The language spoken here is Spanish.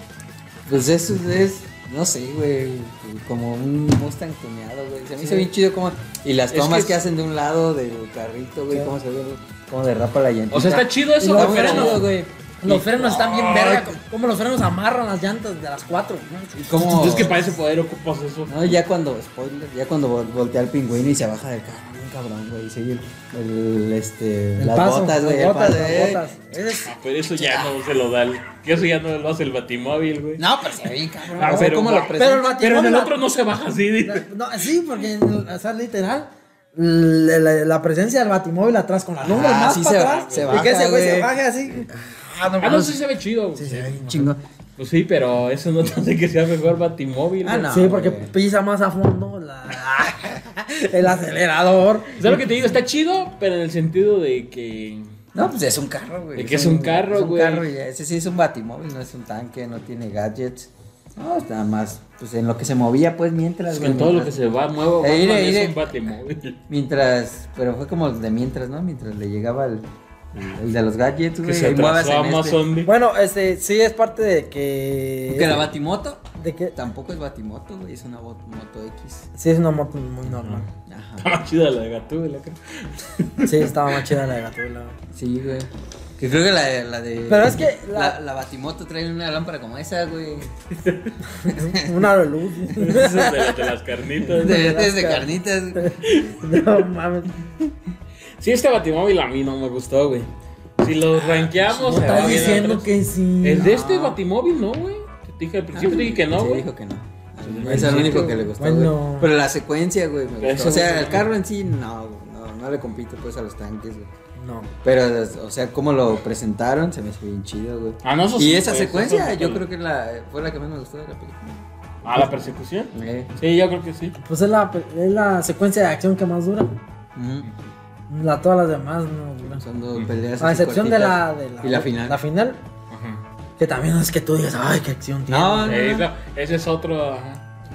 Pues eso es. No sé, güey. Como un Mustang tuneado, güey. Se me hizo bien chido cómo. Y las Es tomas que- que, hacen de un lado del carrito, güey. Cómo se ve, cómo derrapa la llanta. O sea, está chido eso, Está güey, muy pero no. chido, güey. Los frenos están bien verga. Ay. Como los frenos amarran las llantas de las cuatro. ¿no? Y cómo- Entonces, que para ese poder ocupas eso. No, ya cuando, spoiler, ya cuando vol- voltea el pingüino y se baja del carro, bien cabrón, güey. Y sigue el, el, este, El las paso, botas, güey. Las el botas, paso, las eh. botas. Ese es- Ah, pero eso ya no se lo da. el- Que eso ya no lo hace el batimóvil, güey. No, pero se ve bien cabrón. Ah, O sea, pero ¿Cómo guau. lo Pero el presenta? batimóvil. Pero en el la- otro no se baja así. dice. la- no, sí, porque en- o sea, literal. La, la- la presencia del batimóvil atrás con la lumbre Ah, más sí para se- atrás. se y que ese baja, güey se güey. baje así. Ah, Ah, no, sí se ve chido. güey. Se ve bien chingón. Pues sí, pero eso no te hace que sea mejor Batimóvil. Ah, güey. no, sí, porque güey. pisa más a fondo la- el acelerador. ¿Sabes lo que te digo? Está chido, pero en el sentido de que. No, pues es un carro, güey. ¿De qué es un carro, es un güey? carro y ese sí es un batimóvil, no es un tanque, no tiene gadgets. No, pues nada más, pues en lo que se movía, pues mientras, Es que güey, en todo lo que mientras- se va, muevo, Eh, Batman ire, ire. es un Batimóvil. Mientras, pero fue como de mientras, ¿no? Mientras le llegaba el, el de los gadgets, Que güey. se ahí muevas atrasó en este. Amazon. güey. Bueno, este, sí es parte de que. Que la batimoto De que. tampoco es batimoto, güey, es una bot- moto X. Sí, es una moto muy normal. Está Ajá. más chida la de Gatúbela, creo. Sí, estaba más chida la de Gatula. Sí, güey. Que creo que la de, la de. Pero es que La, la- la batimoto trae una lámpara como esa, güey. Un aro de luz. Esas de, las- de las carnitas. güey. De, de, de car- carnitas. güey. No mames. Sí, este Batimóvil a mí no me gustó, güey. Si Ah, lo rankeamos, se va Estás bien diciendo atrás. que sí. El de este Batimóvil no, güey. Te dije al principio dije Pues que no, Ah, Sí, güey. dijo que no. Pues, Es el sí, único güey. que le gustó, Bueno. güey. Pero la secuencia, güey, me gustó. Eso, O sea, güey. el carro en sí, no, güey, no, no le compite, pues, a los tanques, güey. No. Pero, o sea, cómo lo presentaron, se me hizo bien chido, güey. Ah, no, eso Y sí, esa pues, secuencia, eso- yo creo que la, fue la que más me gustó de la película. Ah, la persecución. Eh, Sí, yo creo que sí. Pues es la, es la secuencia de acción que más dura. ujú. La, todas las demás no duran. Son Mm. dos peleas. A así excepción de la, de cortitas. Y la final. La final, Ajá. que también es que tú digas, ay, qué acción tiene. No, no, no. Esa- ese es otro. ajá.